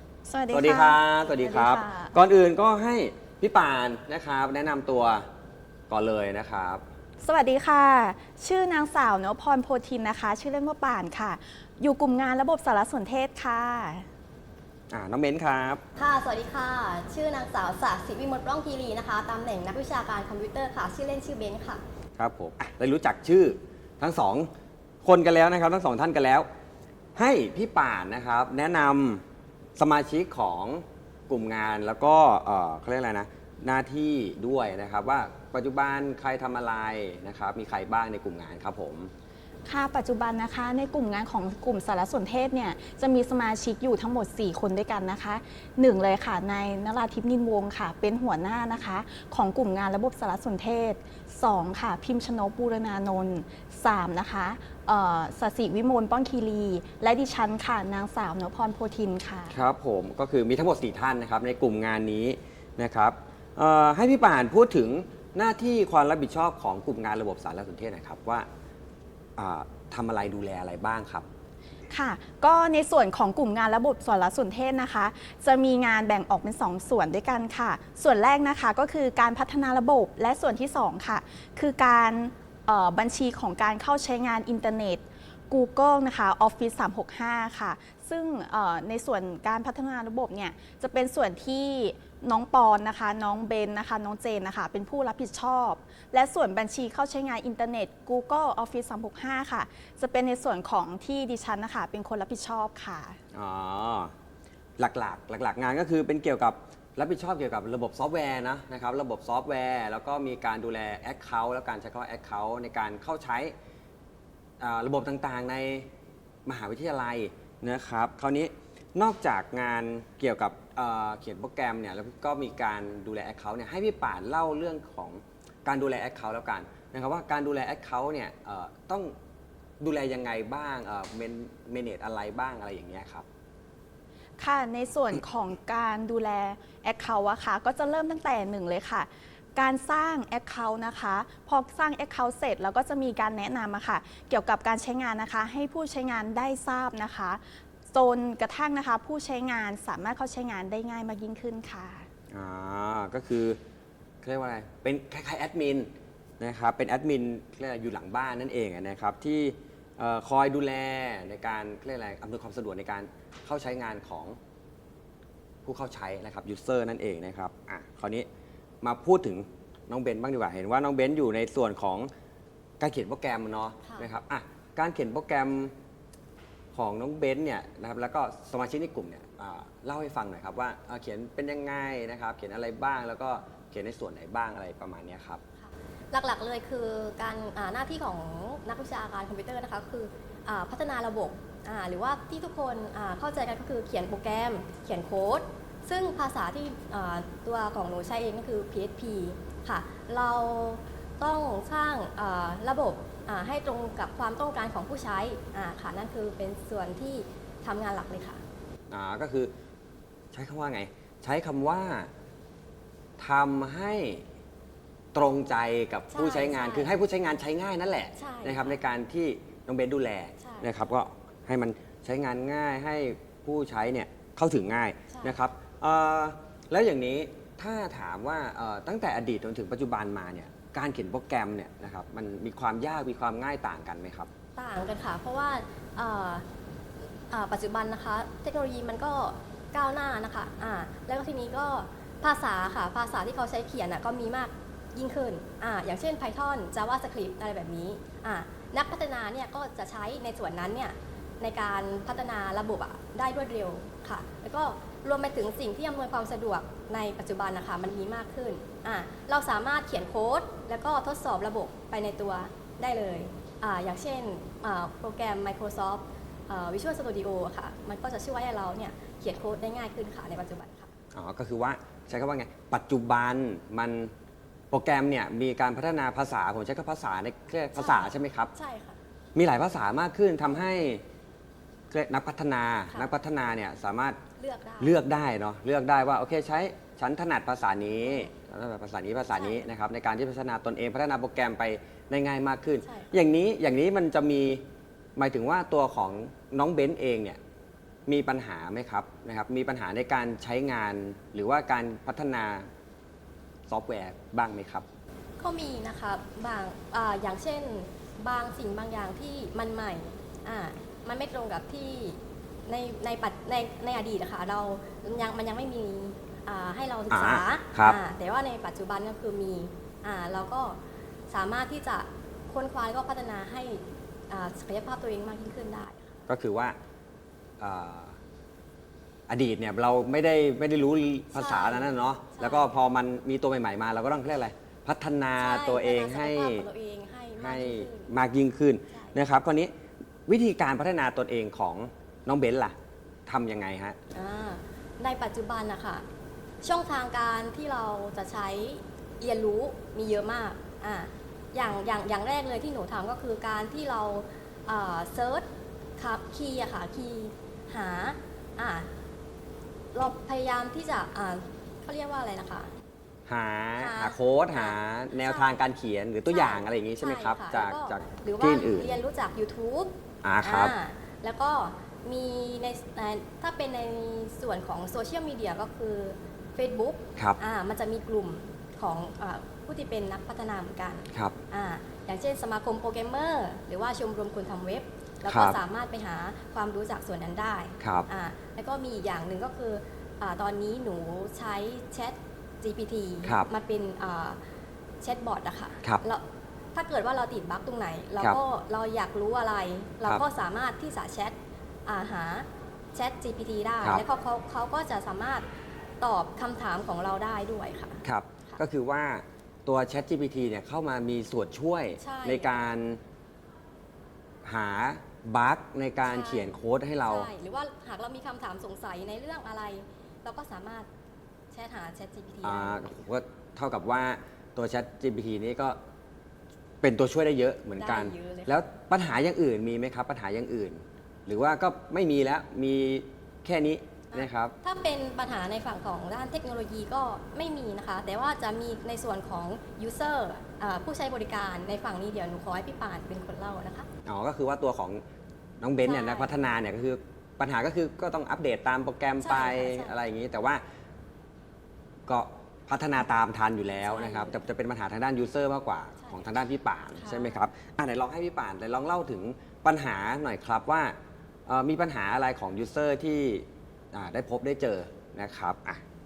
สวัสดีสวัสดีคค่ะรับสวัสดีครับสวัสดีค่ะก่อนอื่นก็ให้พี่ปานนะครับ แนะนำตัวก่อนเลยนะครับ สวัสดีค่ะ ชื่อนางสาวนพพรโพธินนะคะ ชื่อเล่นว่าป่านค่ะ อยู่กลุ่มงานระบบสารสนเทศค่ะ อ่าน้องเบนครับ ค่ะ สวัสดีค่ะ ชื่อนางสาวสาสิวิมลร่องคีรีนะคะตำแหน่งนักวิชาการคอมพิวเตอร์ค่ะ ชื่อเล่นชื่อเบนซ์ค่ะ ครับผมอะได้รู้จักชื่อทั้งสองคนกันแล้วนะครับ ทั้งสองท่านกันแล้ว ให้พี่ป่านนะครับ แนะนำสมาชิกของกลุ่มงานแล้วก็เอ่อเขาเรียกอะไรนะ หน้าที่ด้วยนะครับ ว่าปัจจุบันใครทำอะไรนะครับ มีใครบ้างในกลุ่มงานครับผม ค่ะปัจจุบันนะคะ ในกลุ่มงานของกลุ่มสารสนเทศเนี่ยจะมีสมาชิกอยู่ทั้งหมด 4 คนด้วยกันนะคะหนึ่งเลยค่ะนายนราทิพนินวงศ์ค่ะ เป็นหัวหน้านะคะ ของกลุ่มงานระบบสารสนเทศ 2 ค่ะ พิมพ์ชนกบูรณานนท์3นะคะสสิวิมลป้องคีรี และดิฉันค่ะนางสาวนพพรโพธินค่ะ ครับผมก็คือมีทั้งหมด 4 ท่านนะครับ ในกลุ่มงานนี้นะครับให้พี่ป่านพูดถึงหน้าที่ความรับผิดชอบของกลุ่มงานระบบสารสนเทศนะครับว่า อ่าทำอะไรดูแลอะไรบ้างครับ ค่ะ ก็ในส่วนของกลุ่มงานระบบสารสนเทศนะคะ จะมีงานแบ่งออกเป็น 2 ส่วนด้วยกันค่ะ ส่วนแรกนะคะก็คือการพัฒนาระบบและส่วนที่ 2 ค่ะ คือการเอ่อบัญชีของการเข้าใช้งานอินเทอร์เน็ต Google นะคะ Office 365 ค่ะ ซึ่งเอ่อในส่วนการพัฒนาระบบเนี่ย จะเป็นส่วนที่ น้องปอนนะคะ น้องเบนนะคะ น้องเจนนะคะ เป็นผู้รับผิดชอบ และส่วนบัญชีเข้าใช้งานอินเทอร์เน็ต Google Office 365 ค่ะ จะเป็นในส่วนของที่ดิฉันนะคะ เป็นคนรับผิดชอบค่ะ อ๋อ หลักๆ หลัก ๆ งานก็คือเป็นเกี่ยวกับรับผิดชอบเกี่ยวกับระบบซอฟต์แวร์นะนะครับ ระบบซอฟต์แวร์ แล้วก็มีการดูแล Account แล้วการใช้คำว่า Account ในการเข้าใช้อ่าระบบต่างๆในมหาวิทยาลัยนะครับ คราวนี้ นอกจากงานเกี่ยวกับเอ่อเขียนโปรแกรมเนี่ยแล้วก็มีการดูแล Account เนี่ยให้พี่ป่านเล่าเรื่องของการดูแล Account แล้วกันนะครับว่าการดูแล Account เนี่ยเอ่อต้องดูแลยังไงบ้างเมนเมเนจอะไรบ้างอะไรอย่างเงี้ยครับ ค่ะ ในส่วนของการดูแล Account อะค่ะ ก็จะเริ่มตั้งแต่หนึ่งเลยค่ะ การสร้าง Account นะคะ พอสร้าง Account เสร็จแล้วก็จะมีการแนะนำอะค่ะ เกี่ยวกับการใช้งานนะคะ ให้ผู้ใช้งานได้ทราบนะคะ จนกระทั่งนะคะ ผู้ใช้งานสามารถเข้าใช้งานได้ง่ายมากยิ่งขึ้นค่ะ อ่าก็คือเขาเรียกว่าอะไร เป็นคล้ายๆแอดมินนะครับ เป็นแอดมินเรียกอะไรอยู่หลังบ้านนั่นเองนะครับที่เอ่อคอยดูแลในการเรียกอะไรอำนวยความสะดวกในการเข้าใช้งานของผู้เข้าใช้นะครับยูเซอร์นั่นเองนะครับอะคราวนี้มาพูดถึงน้องเบนบ้างดีกว่า เห็นว่าน้องเบนอยู่ในส่วนของการเขียนโปรแกรมเนาะค่ะ นะครับอะการเขียนโปรแกรม ของน้องเบนซ์เนี่ยนะครับแล้วก็สมาชิกในกลุ่มเนี่ยอ่าเล่าให้ฟังหน่อยครับว่าอ่าเขียนเป็นยังไงนะครับ เขียนอะไรบ้างแล้วก็เขียนในส่วนไหนบ้างอะไรประมาณเนี้ยครับ หลักๆเลยคือการอ่าหน้าที่ของนักวิชาการคอมพิวเตอร์นะคะคืออาพัฒนาระบบอ่าหรือว่าที่ทุกคนอ่าเข้าใจกันก็คือเขียนโปรแกรม เขียนโค้ด ซึ่งภาษาที่อ่าตัวของหนูใช้เองก็คือ PHP ค่ะ เราต้องสร้างอ่าระบบ ให้ตรงกับความต้องการของผู้ใช้อ่าค่ะนั่นคือเป็นส่วนที่ทำงานหลักเลยค่ะ อ่าก็คือใช้คำว่าไง ใช้คำว่าทำให้ตรงใจกับใช่ผู้ใช้งาน ใช่คือให้ผู้ใช้งานใช้ง่ายนั่นแหละใช่นะครับค่ะในการที่น้องเบนดูแลใช่นะครับ ก็ให้มันใช้งานง่ายให้ผู้ใช้เนี่ยเข้าถึงง่ายใช่ นะครับเอ่อแล้วอย่างนี้ถ้าถามว่าเอ่อตั้งแต่อดีตจนถึงปัจจุบันมาเนี่ย การเขียนโปรแกรมเนี่ยนะครับมันมีความยากมีความง่ายต่างกันไหมครับ ต่างกันค่ะ เพราะว่าเอ่อเอ่อปัจจุบันนะคะ เทคโนโลยีมันก็ก้าวหน้านะคะอ่าแล้วก็ทีนี้ก็ภาษาค่ะ ภาษาที่เขาใช้เขียนน่ะก็มีมากยิ่งขึ้นอ่าอย่างเช่น Python JavaScript อะไรแบบนี้อ่านักพัฒนาเนี่ยก็จะใช้ในส่วนนั้นเนี่ยในการพัฒนาระบบอะได้รวดเร็วค่ะ แล้วก็รวมไปถึงสิ่งที่อำนวยความสะดวก ในปัจจุบันนะคะมันมีมากขึ้นอ่าเราสามารถเขียนโค้ด แล้วก็ทดสอบระบบไปในตัวได้เลยอาอย่างเช่นอ่าโปรแกรม Microsoft อ่า Visual Studio อะค่ะ มันก็จะช่วยให้เราเนี่ยเขียนโค้ดได้ง่ายขึ้นค่ะในปัจจุบันค่ะ อ๋อ ก็คือว่าใช้คำว่าไง ปัจจุบันมันโปรแกรมเนี่ยมีการพัฒนาภาษา ผมใช้คำภาษาในเรียกภาษาใช่ไหมครับ ใช่ค่ะ มีหลายภาษามากขึ้นทำให้เรียกนักพัฒนาค่ะนักพัฒนาเนี่ยสามารถ เลือกได้ เลือกได้เนาะเลือกได้ว่าโอเคใช้ฉันถนัดภาษานี้ถนัดภาษานี้ภาษานี้ใช่นะครับในการที่พัฒนาตนเองพัฒนาโปรแกรมไปได้ง่ายมากขึ้น ใช่อย่างนี้อย่างนี้มันจะมีหมายถึงว่าตัวของน้องเบนซ์เองเนี่ยมีปัญหาไหมครับนะครับ มีปัญหาในการใช้งานหรือว่าการพัฒนาซอฟต์แวร์บ้างไหมครับ ก็มีนะคะบางอาอย่างเช่น บางสิ่งบางอย่างที่มันใหม่อ่ามันไม่ตรงกับที่ ในในปัจในในอดีตนะคะเรายังมันยังไม่มีอ่าให้เราศึกษาอ่าครับอ่าแต่ว่าในปัจจุบันก็คือมีอ่าเราก็สามารถที่จะค้นคว้าแล้วก็พัฒนาให้อ่าศักยภาพตัวเองมากยิ่งขึ้นได้ค่ะ ก็คือว่าเอ่ออดีตเนี่ยเราไม่ได้ไม่ได้รู้ภาษาใช่นั้นนะเนาะใช่ แล้วก็พอมันมีตัวใหม่ ๆ มา เราก็ต้องเรียกอะไรพัฒนาใช่ตัวเองพัฒนาให้ศักยภาพของตัวเองให้มากให้ยิ่งขึ้น มากยิ่งขึ้นใช่ นะครับคราวนี้วิธีการพัฒนาตนเองของ น้องเบนซ์ล่ะทำยังไงฮะ อ่าในปัจจุบันนะคะช่องทางการที่เราจะใช้เรียนรู้มีเยอะมากอ่าอย่างอย่างอย่างแรกเลยที่หนูทำก็คือการที่เราเซิร์ชครับคีย์อะค่ะคีย์หาอ่าเราพยายามที่จะอ่าเขาเรียกว่าอะไรนะคะ หาหาหาโค้ดหาหา แนวทางการเขียนหรือตัวอย่างอะไรอย่างนี้ใช่ไหมครับะจากแล้วจากหรือว่าที่อื่นเรียนรู้จาก YouTube อ่าครับ อ่าแล้วก็ มีในในถ้าเป็นในส่วนของโซเชียลมีเดียก็คือ Facebook ครับอ่ามันจะมีกลุ่มของอาผู้ที่เป็นนักพัฒนาเหมือนกันครับ อ่าอย่างเช่นสมาคมโปรแกรมเมอร์หรือว่าชมรมคนทำเว็บ แล้วครัก็บสามารถไปหาความรู้จากส่วนนั้นได้ ครับ อ่าแล้วก็มีอีกอย่างหนึ่งก็คืออาตอนนี้หนูใช้ Chat GPT ครับมันเป็นแชทบอทอะค่ะครับแล้วถ้าเกิดว่าเราติดบั๊กตรงไหน เราครับก็เราอยากรู้อะไร เราครับก็สามารถที่จะแชทอ่า หา Chat GPT ได้ ครับ แล้วเขาเขาเขาก็จะสามารถตอบคำถามของเราได้ด้วยค่ะ ครับค่ะก็คือว่าตัว Chat GPT เนี่ยเข้ามามีส่วนช่วยใช่ในการหาบั๊กในการใช่ เขียนโค้ดให้เรา ใช่หรือว่าหากเรามีคำถามสงสัยในเรื่องอะไร เราก็สามารถแชทหา Chat GPT อ่าได้ก็เท่ากับว่าตัว Chat GPT นี้ก็เป็นตัวช่วยได้เยอะเหมือนกัน ได้เยอะเลยค่ะ แล้วปัญหาอย่างอื่นมีไหมครับ ปัญหาอย่างอื่น หรือว่าก็ไม่มีแล้วมีแค่นี้นะครับ ถ้าเป็นปัญหาในฝั่งของด้านเทคโนโลยีก็ไม่มีนะคะ แต่ว่าจะมีในส่วนของ user อ่าผู้ใช้บริการในฝั่งนี้เดี๋ยวหนูขอให้พี่ป่านเป็นคนเล่านะคะ อ๋อก็คือว่าตัวของน้องเบนซ์เนี่ยใช่นักพัฒนาเนี่ยก็คือปัญหาก็คือก็ต้องอัปเดตตามโปรแกรมไปใช่ค่ะใช่อะไรอย่างนี้ แต่ว่าก็พัฒนาตามทันอยู่แล้วใช่นะครับจะจะเป็นปัญหาทางด้านยูเซอร์มากกว่าใช่ของทางด้านพี่ป่านค่ะ ใช่ไหมครับอะไหนลองให้พี่ป่านไหนลองเล่าถึงปัญหาหน่อยครับว่าเอ่อ มีปัญหาอะไรของยูเซอร์ที่อ่าได้พบได้เจอนะครับอะ